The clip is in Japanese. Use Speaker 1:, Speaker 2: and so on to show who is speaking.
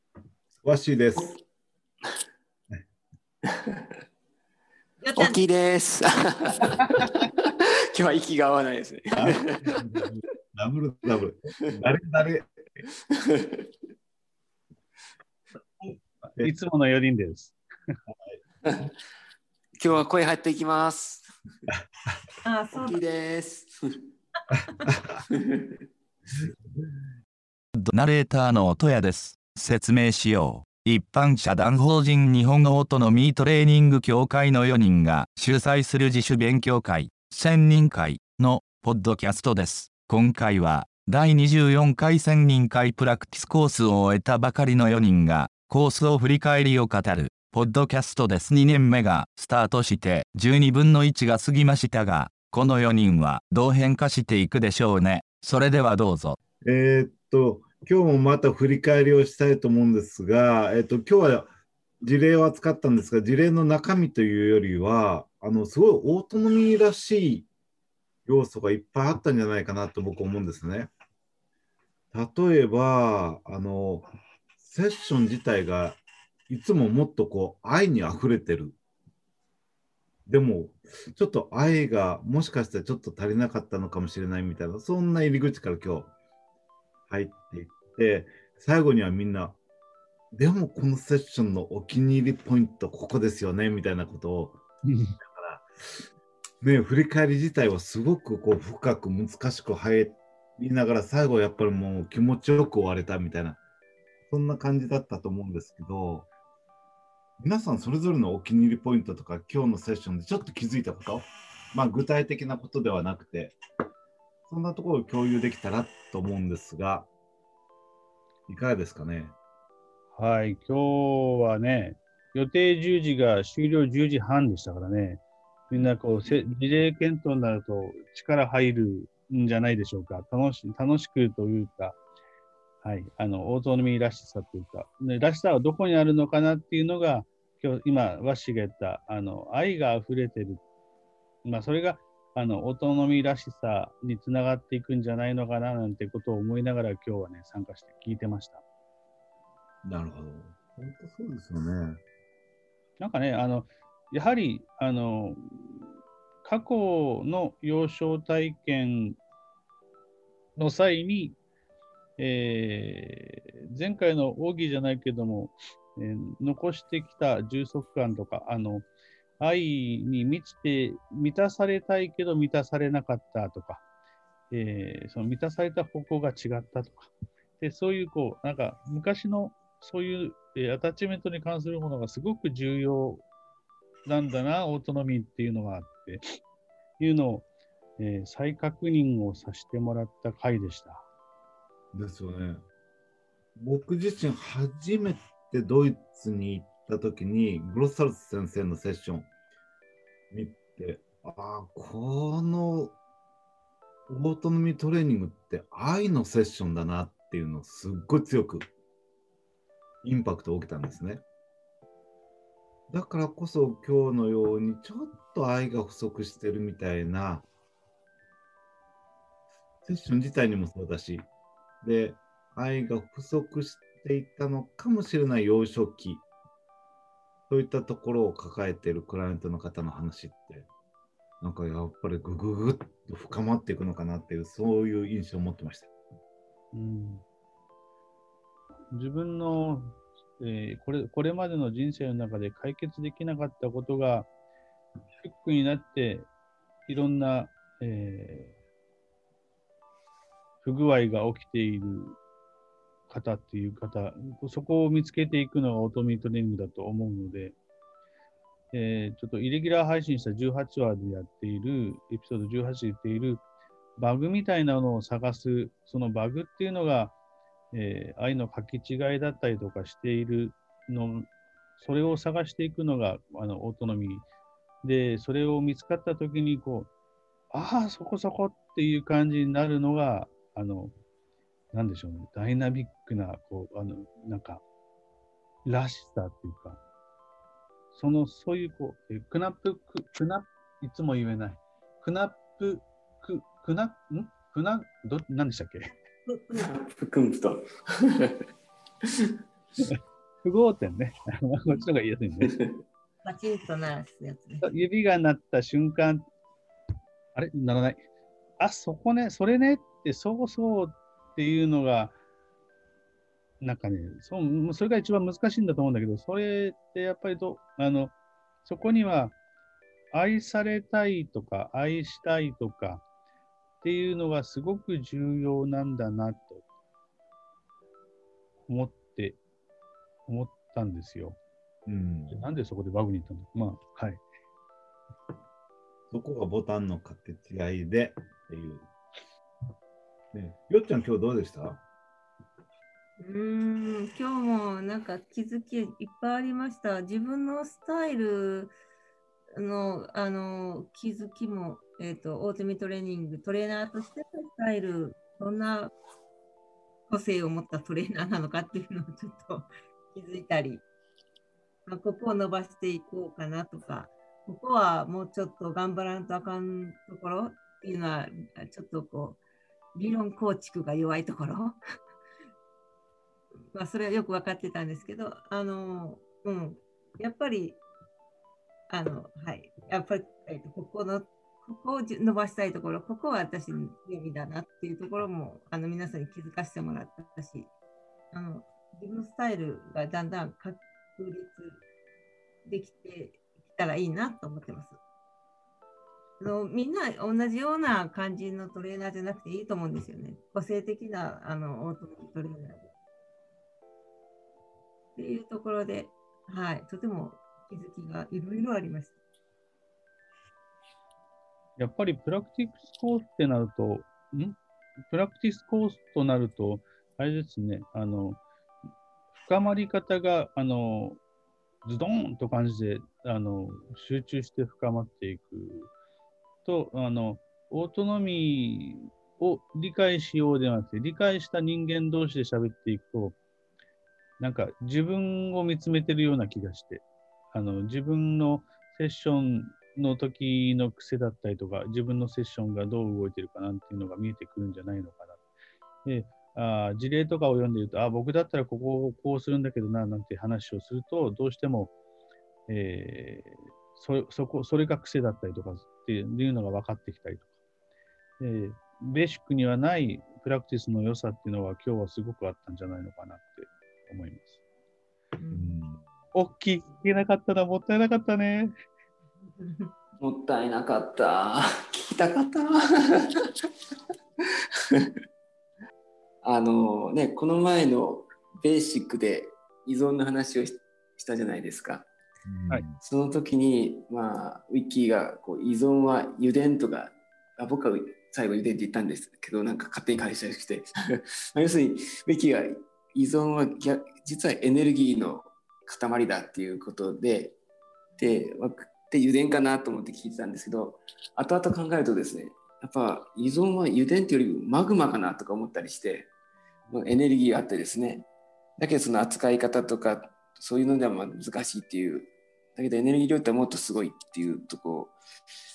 Speaker 1: わしです。
Speaker 2: 大きいです。今日は息が合わないですね。
Speaker 1: ダブルダブル。誰？誰？
Speaker 3: いつもの4人です。
Speaker 2: 今日は声入っていきます。
Speaker 4: あ、そう。
Speaker 2: です。
Speaker 5: ナレーターの音谷です。説明しよう。一般社団法人日本オートノミートレーニング協会の4人が主催する自主勉強会、千人会のポッドキャストです。今回は第24回千人会プラクティスコースを終えたばかりの4人がコースを振り返りを語るポッドキャストです。2年目がスタートして12分の1が過ぎましたが、この4人はどう変化していくでしょうね。それではどうぞ。
Speaker 1: えーっと、今日もまた振り返りをしたいと思うんですが、えーっと、今日は事例を扱ったんですが、事例の中身というよりは、あの、すごいオートミーらしい要素がいっぱいあったんじゃないかなと僕思うんですね。例えば、あの、セッション自体がいつももっとこう愛に溢れてる。でも、ちょっと愛がもしかしたらちょっと足りなかったのかもしれないみたいな、そんな入り口から今日入っていって、最後にはみんな、でもこのセッションのお気に入りポイント、ここですよね、みたいなことを。だから、ね、振り返り自体はすごくこう深く難しく入りながら、最後やっぱりもう気持ちよく終われたみたいな、そんな感じだったと思うんですけど、皆さんそれぞれのお気に入りポイントとか今日のセッションでちょっと気づいたこと、まあ具体的なことではなくて、そんなところを共有できたらっと思うんですが、いかがですかね？
Speaker 3: はい、今日はね、予定10時が終了10時半でしたからね、みんなこう、せ事例検討になると力入るんじゃないでしょうか。楽し楽しくというか、はい、あの、オートノミーらしさというか、ね、らしさはどこにあるのかなっていうのが、今日、今、ワッシーが言った、あの、愛が溢れてる。まあ、それが、あの、オートノミーらしさにつながっていくんじゃないのかななんてことを思いながら今日はね、参加して聞いてました。
Speaker 1: なるほど。本当そうですよね。
Speaker 3: なんかね、あの、やはり、あの、過去の幼少体験の際に、えー前回の奥義じゃないけども、えー残してきた充足感とか、あの、愛に満ちて、満たされたいけど満たされなかったとか、えーその満たされた方向が違ったとか、でそういう、こう、なんか昔のそういう、えーアタッチメントに関するものがすごく重要なんだな、オートノミーっていうのがあって、いうのを、えー再確認をさせてもらった回でした。
Speaker 1: ですよね。僕自身初めてドイツに行った時にグロッサルス先生のセッション見てああこのオートノミートレーニングって愛のセッションだなっていうのをすっごい強くインパクトを受けたんですね。だからこそ今日のようにちょっと愛が不足してるみたいなセッション自体にもそうだしで愛が不足していたのかもしれない幼少期そういったところを抱えているクライアントの方の話ってなんかやっぱりぐぐぐっと深まっていくのかなっていうそういう印象を持ってました。
Speaker 3: うん自分の、えーこれこれまでの人生の中で解決できなかったことがフックになっていろんな、えー不具合が起きている方っていう方、そこを見つけていくのがオートミートレーニングだと思うので、えーちょっとイレギュラー配信した18話でやっている、エピソード18で言っている、バグみたいなのを探す、そのバグっていうのが、えー愛の書き違いだったりとかしているの、それを探していくのがあのオートノミー。で、それを見つかったときに、こう、ああ、そこそこっていう感じになるのが、あの、なんでしょうね、ダイナミックな、こう、あの、なんか、らしさっていうか、その、そういう、こう、えクナップ、ククナップ、いつも言えない。クナップ、ク、クナ、ん？クナ、ど、何でしたっけ？
Speaker 2: ぷくんぷと。
Speaker 3: 不合点ね。こっちの方が言いやすいんで。
Speaker 4: パチンと鳴らすやつね。
Speaker 3: 指が鳴った瞬間、あれ？鳴らない。あ、そこね、それねって、そうそうっていうのが、なんかね、そうそれが一番難しいんだと思うんだけど、それってやっぱりど、あの、そこには愛されたいとか、愛したいとかっていうのがすごく重要なんだなと思って、思ったんですよ。
Speaker 1: うん、
Speaker 3: なんでそこでバグに行ったんだ？まあ、はい。
Speaker 1: そこがボタンの掛け違いでっていう。よっちゃん、今日どうでした？
Speaker 4: うーん、今日もなんか気づきいっぱいありました。自分のスタイルのあの気づきも、えっ、と、オートミトレーニング、トレーナーとしてのスタイル、どんな個性を持ったトレーナーなのかっていうのをちょっと気づいたり、まあ、ここを伸ばしていこうかなとか、ここはもうちょっと頑張らんとあかんところっていうのは、ちょっとこう、理論構築が弱いところ。まあ、それはよく分かってたんですけど、あの、うん、やっぱり、あの、はい、やっぱり、ここの、ここを伸ばしたいところ、ここは私の強みだなっていうところも、あの、皆さんに気づかせてもらったし、あの、自分スタイルがだんだん確立できてきたらいいなと思ってます。のみんな同じような感じのトレーナーじゃなくていいと思うんですよね。個性的なあのオートミトレーナーで。っていうところで、はい、とても気づきがいろいろありました。
Speaker 3: やっぱりプラクティクスコースってなると、ん？プラクティスコースとなると、あれですね、あの、深まり方が、あの、ズドンと感じで、あの、集中して深まっていくと、あの、オートノミーを理解しようではなくて、理解した人間同士で喋っていくと、なんか自分を見つめてるような気がして、あの、自分のセッションの時の癖だったりとか、自分のセッションがどう動いてるかなんていうのが見えてくるんじゃないのかな。で、あ事例とかを読んでいると、あ僕だったらここをこうするんだけどな、なんて話をすると、どうしても、えー、そそこそれが癖だったりとかっていうのが分かってきたりとか、えー、ベーシックにはないプラクティスの良さっていうのは今日はすごくあったんじゃないのかなって思います。
Speaker 1: うん
Speaker 3: 大きい聞けなかったな、もったいなかったね。
Speaker 2: もったいなかった。聞きたかった。あのね、この前のベーシックで依存の話をししたじゃないですか。
Speaker 3: はい。
Speaker 2: その時に、まあ、ウィッキーがこう依存は油田とか、あ僕は最後油田って言ったんですけど、なんか勝手に返したりして、まあ要するにウィッキーが依存は逆実はエネルギーの塊だっていうことで、で、わで油田かなと思って聞いてたんですけど、後々考えるとですね、やっぱ依存は油田っていうよりマグマかなとか思ったりして、エネルギーがあってですね、だけどその扱い方とか、そういうのではまあ難しいっていう、だけどエネルギー量ってもっとすごいっていうとこ